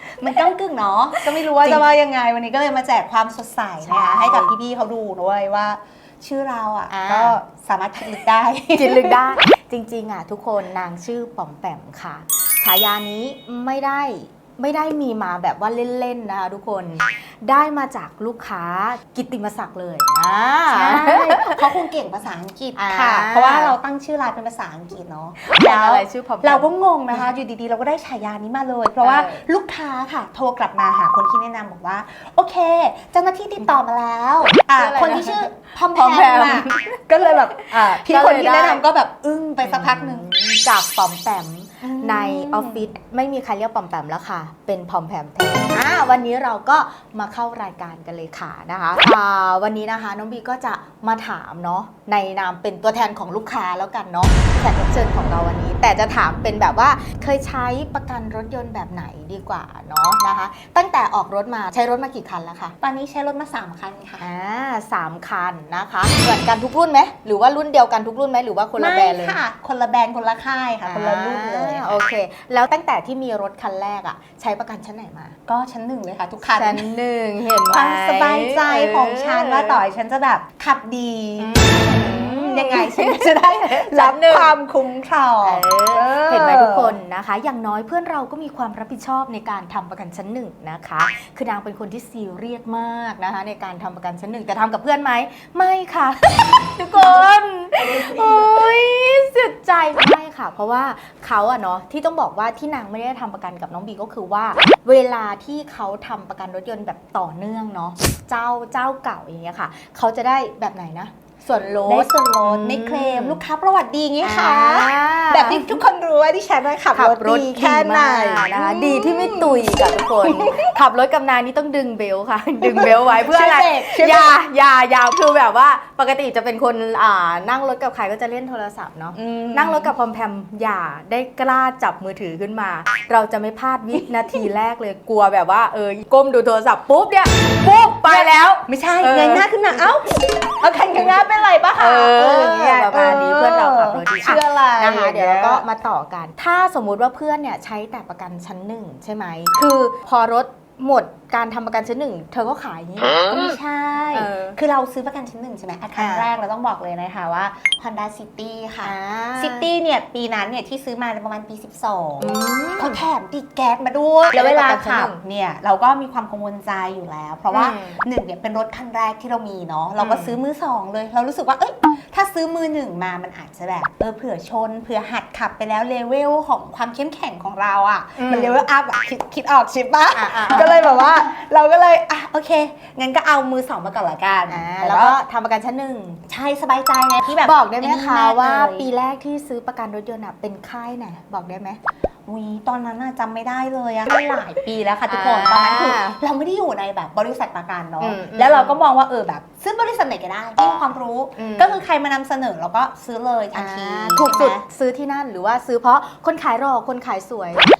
มันก้ากึ่งเนาะก็ไม่รู้ว่าจริงจะว่ายังไง วันนี้ก็เลยมาแจกความสดใสใช่นะคะให้กับพี่ๆเขาดูด้วยว่า ชื่อเราอะอ่าก็สามารถคิดลึกได้จินลึกได้ จริง ๆ อะ ทุกคนนางชื่อปอมแปมค่ะฉายานี้ไม่ได้ไม่ได้มีมาแบบว่าเล่นๆนะคะทุกคน ได้มาจากลูกค้ากิตติมศักดิ์เลยอ่า ใช่เขาคงเก่งภาษาอังกฤษอ่าค่ะเพราะว่าเราตั้งชื่อร้านเป็นภาษาอังกฤษเนาะเป็นอะไรชื่อพอมแปมเราก็งงนะคะ อยู่ดีๆ เราก็ได้ฉายานี้มาเลย เพราะว่าเออ ลูกค้าค่ะ โทรกลับมาหาคนที่แนะนำบอกว่า โอเค เจ้าหน้าที่ติดต่อมาแล้วอะชื่ออะไรนะคนที่ชื่อพอมแพพอมแพมมอะก็เลยแบบอะพี่ก็คเลยนที่ได้ แนะนำก็แบบอึ้งไปสักพักหนึ่ง จากปอมแปม ในออฟฟิศไม่มีใครเรียกปอมแปมแล้วค่ะ เป็นพอมแปมแทนอ่าวันนี้เราก็มาเข้ารายการกันเลยค่ะนะคะอ่าวันนี้นะคะน้องบีก็จะมาถามเนาะในนามเป็นตัวแทนของลูกค้าแล้วกันเนาะแขกรับเชิญของเราวันนี้ แต่จะถามเป็นแบบว่าเคยใช้ประกันรถยนต์แบบไหนดีกว่าเนาะนะคะ ตั้งแต่ออกรถมาใช้รถมากี่คันแล้วคะตอนนี้ใช้รถมาสามคันค่ะอ่าสามคันนะคะเหมือนกันทุกรุ่นไหมหรือว่ารุ่นเดียวกันทุกรุ่นไหมหรือว่าคนละแบรนด์เลยไม่ค่ะ คนละแบรนด์คนละค่ายค่ะ คนละรุ่นเลยอ่าค่ะ โอเค แล้วตั้งแต่ที่มีรถคันแรกอะ ใช้ประกันชั้นไหนมา ก็ชั้นหนึ่งเลยค่ะ ทุกคันชั้นหนึ่งเห็นไหมความสบายใจของฉันว่าต่อยฉันจะแบบขับดีอืมยังไงฉันจะได้รับชั้นหนึ่งความคุ้มครองเออเห็นไหมทุกคนนะคะ อย่างน้อยเพื่อนเราก็มีความรับผิดชอบในการทำประกันชั้นหนึ่งนะคะ คือนางเป็นคนที่ซีเรียสมากนะคะ ในการทำประกันชั้นหนึ่งแต่ทำกับเพื่อนไหมไม่ค่ะ ทุกคนโอ้ยเสียใจไม่ ค่ะ เพราะว่าเขาอะเนาะที่ต้องบอกว่าที่นางไม่ได้ทำประกันกับน้องบีก็คือว่า เวลาที่เขาทำประกันรถยนต์แบบต่อเนื่องเนาะเจ้าเจ้าเก่าอย่างเงี้ยค่ะ เขาจะได้แบบไหนนะ ส่วนลได้ดส่วนลดอืมไม่เคลมลูกค้าประวัติดีงี้ค่ะอ่าแบบที่ทุกคนรู้ว่าที่ฉันน่ะขับขัรบถรถดีดีแค่ไหน มากนะคะดีที่ไม่ตุยกับทุกคน ขับรถกับนางนี่ต้องดึงเบลต์ค่ะ ดึงเบลต์ไว้เพื่ออะไรช่วยเบรกช่วยอเบรย่ากอย่าอย่าคือแบบว่าปกติจะเป็นคนอ่านั่งรถกับใครก็จะเล่นโทรศัพท์เนาะ อืม นั่งรถกับพอมแพมอย่าได้กล้าจับมือถือขึ้นมา เราจะไม่พลาดวินาทีแรกเลยกลัวแบบว่าเออก้มดูโทรศัพท์ปุ๊บเนี่ยปุ๊บไปแล้ว ไม่ใช่เออ เงยหน้าขึ้นมาเอ้า เอาคันข้างหน้าเป็นไรปะคะเอออย่างเงี้ยประมาณนี้เพื่อนเราขับรถดีเชื่ออะไรนะคะ เดี๋ยวเราก็มาต่อกัน ถ้าสมมุติว่าเพื่อนเนี่ยใช้แต่ประกันชั้นหนึ่งใช่ไหม คือพอรถ หมดการทำประกันชั้นหนึ่งเธอก็ขายอย่างนี้ไม่ใช่ เออคือเราซื้อประกันชั้นหนึ่งใช่ไหมอันครั้งอ่าแรกเราต้องบอกเลยนะคะว่า Honda City ค่ะอ่า City เนี่ยปีนั้นเนี่ยที่ซื้อมาประมาณปี12อืมเขาแถมติดแก๊สมาด้วย แล้วเวลาประกันชั้นขัหบนึ่งเนี่ยเราก็มีความกังวลใจอยู่แล้ว เพราะว่าอืมหนึ่งเนี่ยเป็นรถคันแรกที่เรามีเนาะเราก็อืม ซื้อมือสองเลย เรารู้สึกว่าเอ้ยถ้าซื้อมือหนึ่งมามันอาจจะแบบเออเผื่อชนเผื่อหัดขับไปแล้วเลเวลของความเข้มแข็งของเราอะอืมมันเลเวลอัพอะคิดคิดออกใช่ปะ อ่าอ่าก็เลยแบบว่า เราก็เลยอะโอเคงั้นก็เอามือสองมาก่อนละกันอ่าแล้แล้ววก็ก็ทำประกันชั้นหนึ่งใช่สบายใจไงที่แบบบอกได้ไหมคะกว่าเลยปีแรกที่ซื้อประกันรถยนต์อะเป็นค่ายไหนบอกได้ไหมวีตอนนั้นน่ะจำไม่ได้เลยอะหลายปีแล้วค่ะทุกคนอ่าตอนนั้นคือเราไม่ได้อยู่ในแบบบริษัทประกันเนาะอืมแล้วเราก็มองว่าเออแบบ ซื้อบริษัทไหนก็ได้ที่มีความรู้อืมก็คือใครมานำเสนอเราก็ซื้อเลยทันทีอ่าถูกสุดใช่ไหมซื้อที่นั่นหรือว่าซื้อเพราะคนขายหล่อคนขายสวย